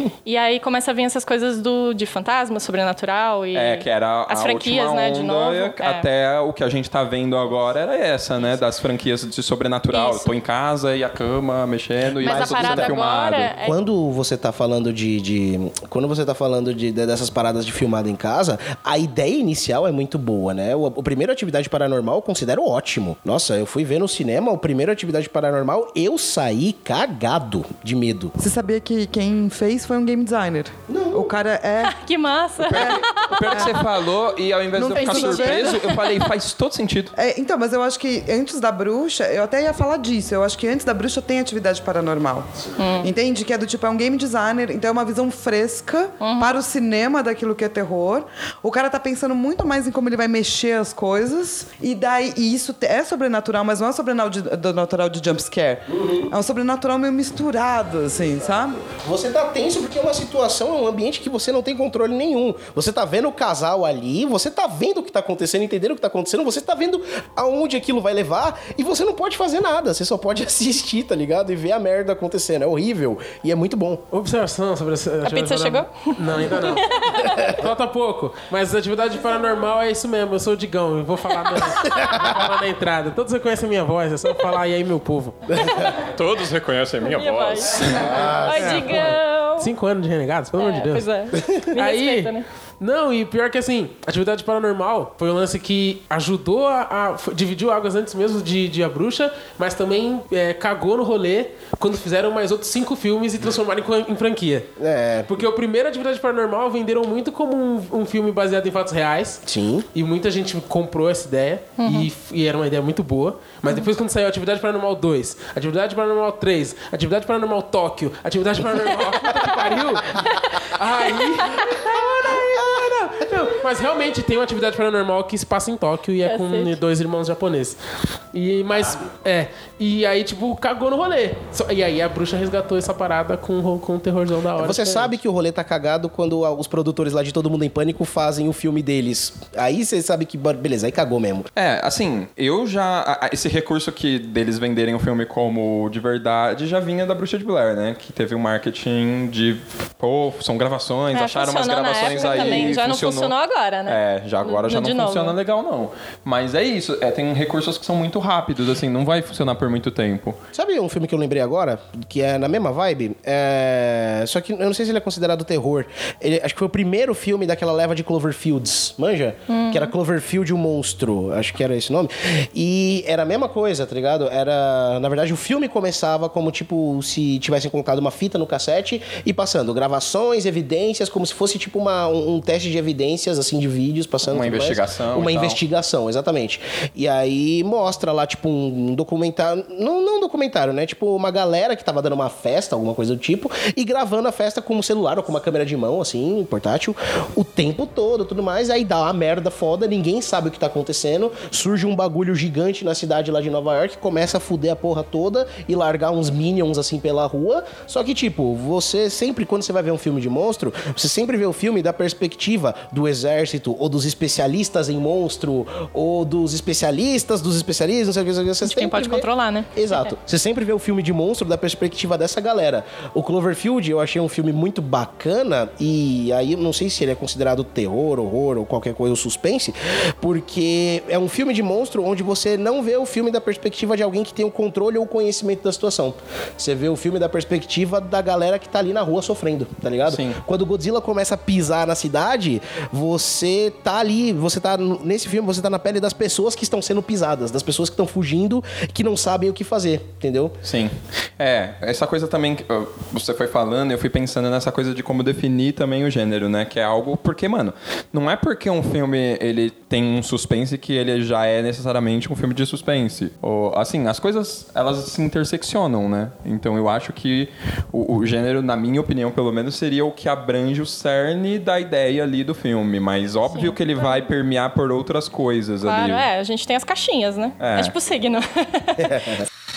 e aí começa a vir essas coisas do, de fantasma, sobrenatural e... É, que era As a franquias, última né, de onda, novo. e é. Até o que a gente tá vendo agora era essa, né? Das franquias de sobrenatural. Isso. Eu tô em casa e a cama mexendo e Mas a mais tudo sendo parada filmado. agora é Quando você tá falando de, de- Quando você tá falando de, de- dessas paradas de filmado em casa, a ideia inicial é muito boa, né? O, o primeiro Atividade Paranormal eu considero ótimo. Nossa, eu fui ver no cinema o primeiro Atividade Paranormal, eu saí cagado de medo. Você sabia que quem fez foi um game designer? Não. O cara é. Que massa! O pior que você falou, e ao invés Não de eu ficar bem? surpreso, eu falei, faz todo sentido. É, então, mas eu acho que antes da bruxa, eu até ia falar disso. Eu acho que antes da bruxa tem atividade paranormal. Entende? Que é do tipo, é um game designer, então é uma visão fresca para o cinema daquilo que é terror. O cara tá pensando muito mais em como ele vai mexer as coisas. E daí, e isso é sobrenatural, mas não é sobrenatural de, do natural de jumpscare. É um sobrenatural meio misturado, assim, sabe? Você tá tenso porque é uma situação, é um ambiente que você não tem controle nenhum. Você tá vendo o casal ali, você tá vendo o que tá acontecendo, entendendo o que tá acontecendo, você tá vendo aonde aquilo vai levar e você não pode fazer nada. Você só pode assistir, tá ligado? E ver a merda acontecendo. É horrível e é muito bom. Observação sobre essa atividade pizza paranormal. Não, ainda não. Falta pouco. Mas atividade paranormal é isso mesmo. Eu sou o Digão. Eu vou falar na, vou falar na entrada. Todos reconhecem a minha voz. É só falar e aí, meu povo. Todos reconhecem a minha, Minha voz. Ai, Digão! Cinco anos de renegados, pelo amor de É, Deus. pois é. Me Aí, respeita, né? Não, e pior que assim, atividade paranormal foi um lance que ajudou a. a- dividiu águas antes mesmo de, de A Bruxa, mas também é, cagou no rolê quando fizeram mais outros cinco filmes e transformaram em, em franquia. É. Porque o primeiro Atividade Paranormal venderam muito como um, um filme baseado em fatos reais. Sim. E muita gente comprou essa ideia e, e era uma ideia muito boa. Mas depois quando saiu Atividade Paranormal 2, Atividade Paranormal 3, Atividade Paranormal Tóquio, Atividade Paranormal puta que pariu. Aí. Mas realmente tem uma atividade paranormal que se passa em Tóquio e é com Cacete. dois irmãos japoneses. E, mas, é. E aí, tipo, cagou no rolê. E aí a bruxa resgatou essa parada com, o- com o terrorzão da hora. Você diferente. sabe que o rolê tá cagado quando os produtores lá de Todo Mundo em Pânico fazem o filme deles. Aí você sabe que, beleza, aí cagou mesmo. É, assim, eu já. Esse recurso que deles venderem o filme como de verdade já vinha da Bruxa de Blair, né? Que teve um marketing de. Pô, são gravações, É, acharam umas funcionou gravações aí. também, já não funcionou. Agora, né? É, já agora No- já no não de novo. funciona legal, não. Mas é isso, é, tem recursos que são muito rápidos, assim, não vai funcionar por muito tempo. Sabe um filme que eu lembrei agora, que é na mesma vibe? É... Só que eu não sei se ele é considerado terror. Ele, acho que foi o primeiro filme daquela leva de Cloverfields, manja? Que era Cloverfield o Monstro, acho que era esse nome. E era a mesma coisa, tá ligado? Era, na verdade, o filme começava como tipo se tivessem colocado uma fita no cassete e passando gravações, evidências, como se fosse tipo uma, um, um teste de evidências, assim, de vídeos passando. Uma tudo mais. investigação Uma investigação investigação, exatamente. E aí mostra lá, tipo, um documentário. Não, não um documentário, né? Tipo, uma galera que tava dando uma festa, alguma coisa do tipo, e gravando a festa com um celular ou com uma câmera de mão, assim, portátil, o tempo todo tudo mais. Aí dá uma merda foda, ninguém sabe o que tá acontecendo. Surge um bagulho gigante na cidade lá de Nova York, começa a fuder a porra toda e largar uns minions assim pela rua. Só que, tipo, você sempre, quando você vai ver um filme de monstro, você sempre vê o filme da perspectiva do exército ou dos especialistas em monstro ou dos especialistas dos especialistas, não sei o que, não sei o que. Você De quem pode vê- controlar, né? Exato. Você sempre vê o filme de monstro da perspectiva dessa galera. O Cloverfield eu achei um filme muito bacana e aí eu não sei se ele é considerado terror, horror ou qualquer coisa, ou suspense, porque é um filme de monstro onde você não vê o filme da perspectiva de alguém que tem o controle ou o conhecimento da situação. Você vê o filme da perspectiva da galera que tá ali na rua sofrendo, tá ligado? Sim. Quando o Godzilla começa a pisar na cidade, você tá ali, você tá nesse filme, você tá na pele das pessoas que estão sendo pisadas, das pessoas que estão fugindo, que não sabem o que fazer, entendeu? Sim. É, essa coisa também que você foi falando, eu fui pensando nessa coisa de como definir também o gênero, né? Que é algo. Porque, mano, não é porque um filme ele tem um suspense que ele já é necessariamente um filme de suspense. Ou, assim, as coisas elas se interseccionam, né? Então eu acho que o, o gênero, na minha opinião, pelo menos, seria o que abrange o cerne da ideia ali do filme. Mas óbvio que ele vai permear por outras coisas Claro, ali. é, a gente tem as caixinhas, né? É. É, tipo signo.